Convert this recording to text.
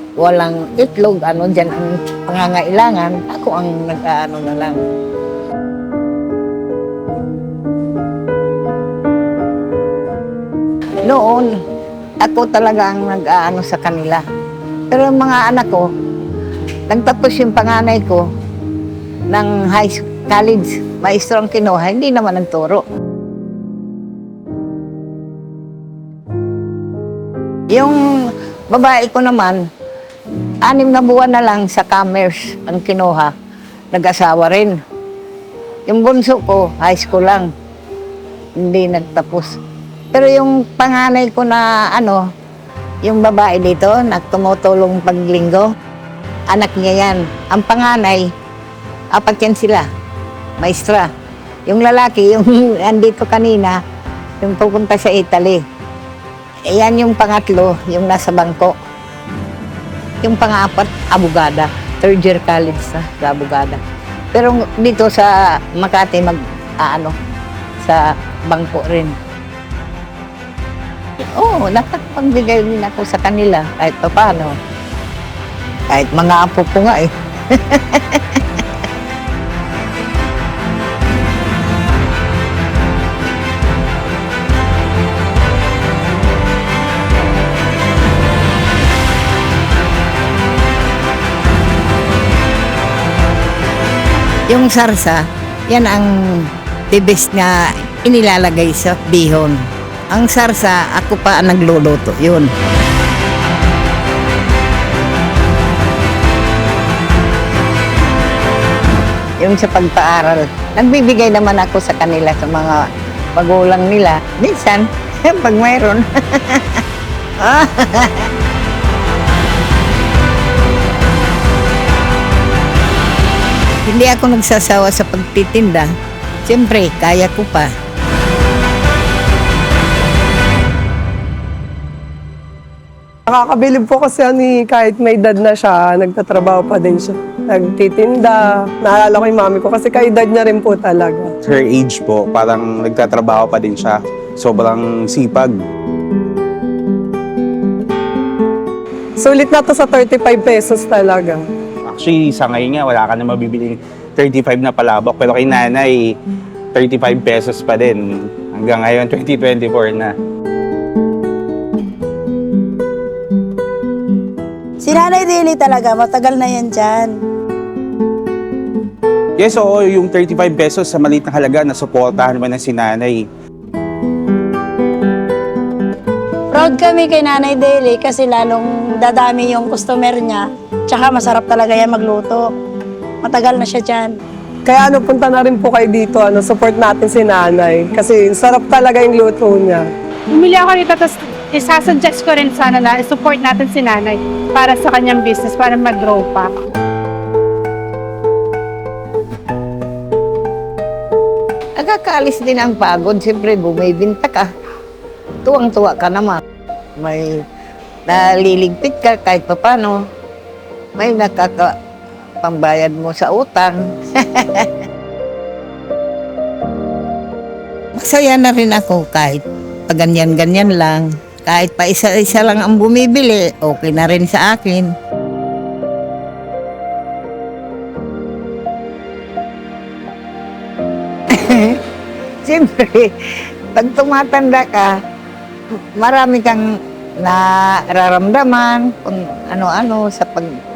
walang itlog, ano dyan ang pangangailangan, ako ang nag-ano na lang. Noon, ako talaga ang nag-aano sa kanila. Pero yung mga anak ko, nagtapos yung panganay ko ng high school, college, maestro ang kinuha, hindi naman nagturo. Yung babae ko naman, anim na buwan na lang sa commerce ang kinuha, nag-asawa rin. Yung bunso ko, high school lang, hindi nagtapos. Pero yung panganay ko na ano, yung babae dito na tumutulong paglinggo, anak niya yan. Ang panganay, apat yan sila, maestra. Yung lalaki, yung andito kanina, yung pupunta sa Italy. Yan yung pangatlo, yung nasa bangko. Yung pangapat, abogada. Third year college sa abogada. Pero dito sa Makati, mag, ah, ano, sa bangko rin. Oo, nakakapagbigay din ako sa kanila kahit pa paano. Kahit mga apo ko nga eh. Yung sarsa, yan ang best na inilalagay sa bihon. Ang sarsa, ako pa ang nagluluto. Yun. Yung sa pagpaaral, nagbibigay naman ako sa kanila sa mga magulang nila. Minsan, pag mayroon. Hindi ako nagsasawa sa pagtitinda. Siyempre, kaya ko pa. Nakakabilib po kasi ani kahit may edad na siya, nagtatrabaho pa din siya. Nagtitinda. Naalala ko yung mami ko kasi kaedad niya rin po talaga. her age po, parang nagtatrabaho pa din siya. Sobrang sipag. Sulit na to sa 35 pesos talaga. Actually, sa ngayon nga, wala ka na mabibili 35 na palabok. Pero kay nanay, 35 pesos pa din. Hanggang ngayon, 2024 na. Nanay Dili talaga, matagal na yan dyan. Yes, oo, yung 35 pesos sa maliit na halaga na suportahan mo na si nanay. Proud kami kay Nanay Deli kasi lalong dadami yung customer niya. Tsaka masarap talaga yan magluto. Matagal na siya dyan. Kaya ano, punta na rin po kayo dito, ano, support natin si nanay. Kasi sarap talaga yung luto niya. Bumili ako nito, tapos isasuggest ko rin sana na support natin si nanay para sa kanyang business, para mag-grow pa. Nakakaalis din ang pagod. Siyempre, bumibinta ka. Tuwang-tuwa ka naman. May naliligpit ka kahit papano. May nakaka pambayad mo sa utang. Masaya na rin ako kahit pag ganyan-ganyan lang. Kahit pa isa-isa lang ang bumibili, okay na rin sa akin. Siyempre, pag tumatanda ka, marami kang nararamdaman kung ano-ano sa pag